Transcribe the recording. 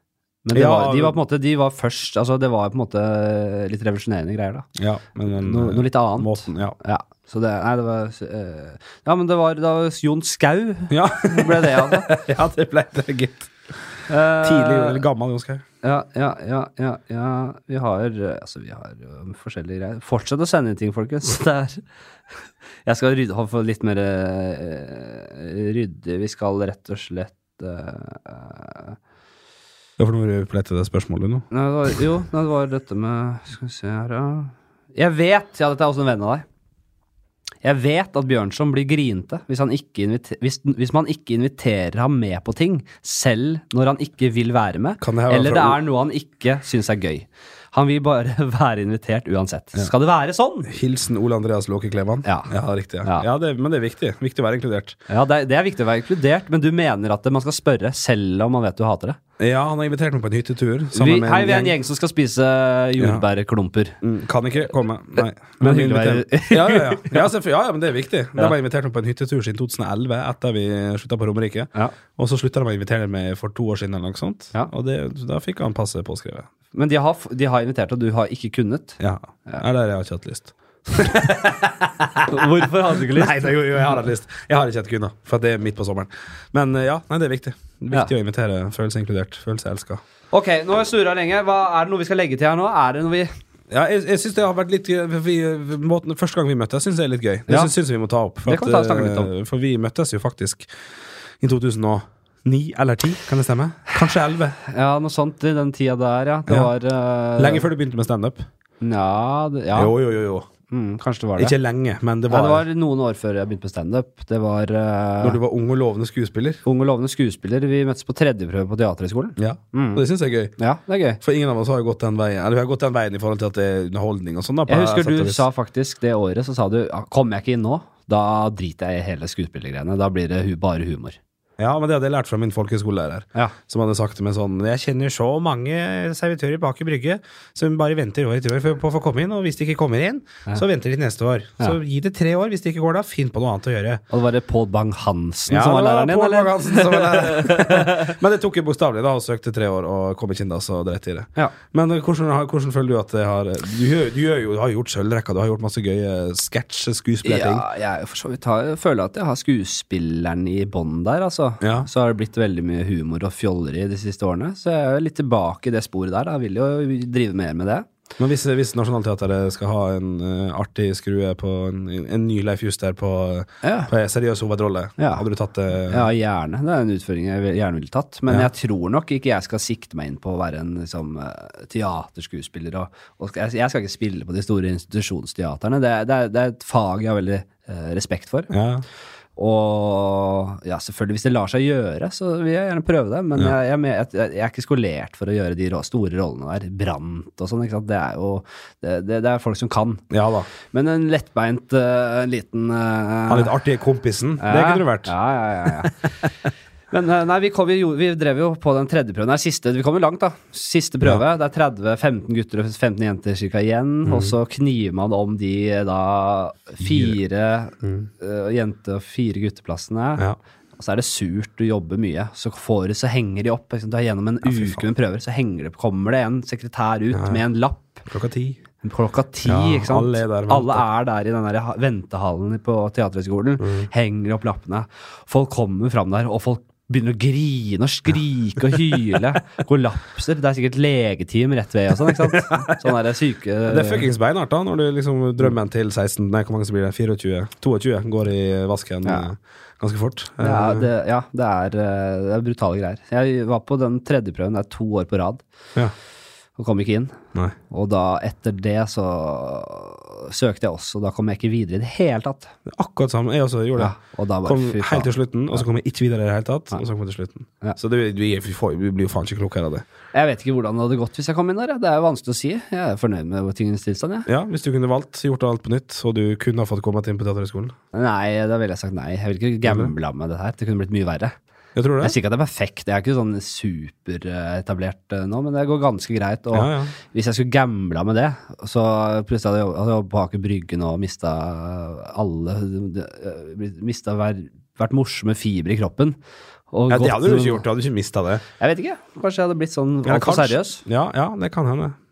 Men det Ja. var, de var på en måte De var først Altså, det var på en måte litt revolusjonerende greier, da. Ja, men, men, eh, Noe, noe litt annet. Mm. Måten, ja. Ja. Så det Nei, det var eh, Ja, men det var da Jon Skau Ja. ble det av det. ja, det ble det, gitt. Eh, Tidlig, eller gammel, ganske. Ja, ja, ja, ja, ja. Vi har eh, Altså, vi har jo forskjellige greier. Fortsett å sende inn ting, folkens. Det er Jeg skal rydde ha- få litt mer eh, ryddig. Vi skal rett og slett eh, Ja, for nå er du på lett etter det spørsmålet nå. Nei, det var, jo, nei, det var dette med Skal vi se her, ja. Jeg vet Ja, dette er også en venn av deg. Jeg vet at Bjørnson blir grinete hvis, han ikke invite- hvis, hvis man ikke inviterer ham med på ting, selv når han ikke vil være med, Kan det her være eller det fra- er noe han ikke syns er gøy. Han vil bare være invitert uansett. Skal det være sånn? Hilsen Ole Andreas Låkeklevan. Ja. riktig. Ja, Ja. ja det, men det er viktig. Viktig å være inkludert. Ja, det, er- det er viktig å være inkludert, men du mener at man skal spørre selv om man vet du hater det? Ja, han har invitert meg på en hyttetur. sammen Vi, med hei, vi er en gjeng som skal spise jordbærklumper. Mm, Kan ikke komme. Nei. Men vi Eh, hyggelig å inviterer- være- ja, ja, ja. Ja, selvfø- ja, ja, men det er viktig. De har invitert meg på en hyttetur siden 2011, etter vi slutta på Romerike. Ja. Og så slutta de å invitere meg for to år siden, eller noe sånt. Ja. Og det, da fikk han passe påskrevet. Men de har, f- de har invitert, og du har ikke kunnet. Ja. Eller jeg har ikke hatt lyst. Hvorfor hadde du ikke lyst? Nei, det, jo, jo, jeg har hatt lyst. Jeg har ikke hatt kunna, for at det er midt på sommeren. Men eh, ja, nei, det er viktig. Viktig å invitere. Følelse inkludert. Følelse elska. Ok, nå har jeg surra lenge. Hva, er det noe vi skal legge til her nå? Er det noe vi Ja, jeg, jeg synes det har vært litt gøy, for vi, måten, Første gang vi møttes, syns jeg er litt gøy. Det Ja. synes syns jeg vi må ta opp. For, Det kan vi ta og snakke eh, litt om. for vi møttes jo faktisk i 2009 eller 10, kan det stemme? Kanskje 11. Ja, noe sånt i den tida der, ja. Det Ja. var eh, Lenge før du begynte med standup. Ja, det, ja. Jo, jo, jo, jo. Mm, kanskje det var det. Ikke lenge, men det Nei, var, det var noen år før jeg begynte med standup. Det var eh, når du var ung og lovende skuespiller. ung og lovende skuespiller. Vi møttes på tredjeprøve på Teaterhøgskolen. Ja. Og det syns jeg er gøy. Ja, det er gøy. For ingen av oss har jo gått den veien Eller vi har gått den veien i forhold til at det er underholdning og sånn. da, på Jeg husker sett og du vis. sa faktisk det året, så sa du ja, kommer jeg ikke inn nå, da driter jeg i hele skuespillergreiene. Da blir det hu bare humor. Ja, men det hadde jeg lært fra min folkehøyskolelærer. Ja. Som hadde sagt til meg sånn Jeg kjenner så mange servitører på Aker Brygge som bare venter år etter år for- på å få komme inn, og hvis de ikke kommer inn, så venter de til neste år. Så gi det tre år. Hvis det ikke går da, finn på noe annet å gjøre. Og det var det Pål Bang-Hansen som det var var læreren din, Pål eller? Bang-Hansen som var lærer. men det tok jeg bokstavelig, da, og søkte tre år, og kom ikke inn da, så dreit i det. Ja. Men eh, hvordan, har- hvordan føler du at det har Du, gjør, du gjør jo, du har gjort sølvrekka, du har gjort masse gøye sketsj, skuespillerting. Ja, jeg er for så vidt har, jeg føler at jeg har skuespilleren i bånd der, altså. Ja. Så har det blitt veldig mye humor og fjolleri de siste årene. Så jeg er jo litt tilbake i det sporet der. da. Jeg vil jo drive mer med det. Men hvis, hvis Nationaltheatret skal ha en eh, artig skrue på en, en ny Leif Juster på, eh, Ja. på en seriøs hovedrolle, Ja. hadde du tatt eh, det? Ja, gjerne. Det er en utføring jeg vil- gjerne ville tatt. Men Ja. jeg tror nok ikke jeg skal sikte meg inn på å være en liksom, eh, teaterskuespiller. Og, og skal- jeg, jeg skal ikke spille på de store institusjonsteaterne. Det, er- det, er- det er et fag jeg har veldig eh, respekt for. Ja. Og ja, selvfølgelig, hvis det lar seg gjøre, så vil jeg gjerne prøve det. Men jeg, jeg, men- jeg, jeg er ikke skolert for å gjøre de rå- store rollene der. Brant og sånn. ikke sant? Det er jo det, det, det er folk som kan. ja da. Men en lettbeint eh, en liten eh, Han litt artige kompisen, det kunne du vært. Ja, ja, ja, ja. Men eh, nei, vi, kom, vi, gjorde- vi drev jo på den tredje prøven. Nei, siste, vi kom jo langt, da. Siste prøve. Det er 30-15 gutter og 15 jenter cirka igjen. Mhm. Og så kniver man om de eh, da fire Mhm. eh, jente- og fire gutteplassene. Ja. Og så er det surt, du jobber mye. Så, får, du- så henger de opp. Liksom, du er gjennom en fy uke med prøver, så henger det, kommer det en sekretær ut med en lapp. Klokka ti. Klokka ti, Ja, ikke sant? alle er der og Alle venter. er der i den der ha- ventehallen på Teaterhøgskolen. Mm. Henger opp lappene. Folk kommer fram der, og folk begynner å grine og skrike og hyle. Kollapser. Det er sikkert legeteam rett ved og sånn, ikke sant? Sånn der syke Det er fuckings beinhardt, da, når du liksom drømmen til 16 Nei, hvor mange som blir det? 24? 22 går i vasken Ja. eh, ganske fort. ja, Eh, det, ja, det er, eh, det er brutale greier. Jeg var på den tredje prøven der to år på rad ja. og kom ikke inn. Nei. Og da, etter det, så søkte jeg også, og da kom jeg ikke videre i det hele tatt. Akkurat samme. Jeg også gjorde det. Ja, og da bare Kom fy helt til faen. slutten, og så kom jeg ikke videre i det hele tatt. Nei. Og så kom jeg til slutten. Ja. Så du, du, vi får, vi blir jo faen ikke klokere av det. Jeg vet ikke hvordan det hadde gått hvis jeg kom inn der. jeg. Det er jo vanskelig å si. Jeg er fornøyd med tingenes tilstand, jeg. Ja, Hvis du kunne valgt, gjort alt på nytt, og du kunne ha fått kommet inn på Teaterhøgskolen. Nei, da ville jeg sagt nei. Jeg vil ikke gamble med det her. Det kunne blitt mye verre. Jeg tror Jeg det. sier ikke at det er perfekt. Jeg er ikke sånn superetablert eh, nå, men det går ganske greit. Og Ja, ja. hvis jeg skulle gambla med det, så plutselig hadde jeg jobb- hadde jeg jobbet på Aker Brygge nå og mista alle Mista hver, hvert morsomme fiber i kroppen. Og Ja, det gått- hadde du ikke gjort. Du hadde ikke mista det. Jeg vet ikke. Kanskje jeg hadde blitt sånn Ja, altfor kanskje. seriøs. Ja, ja, det kan hende.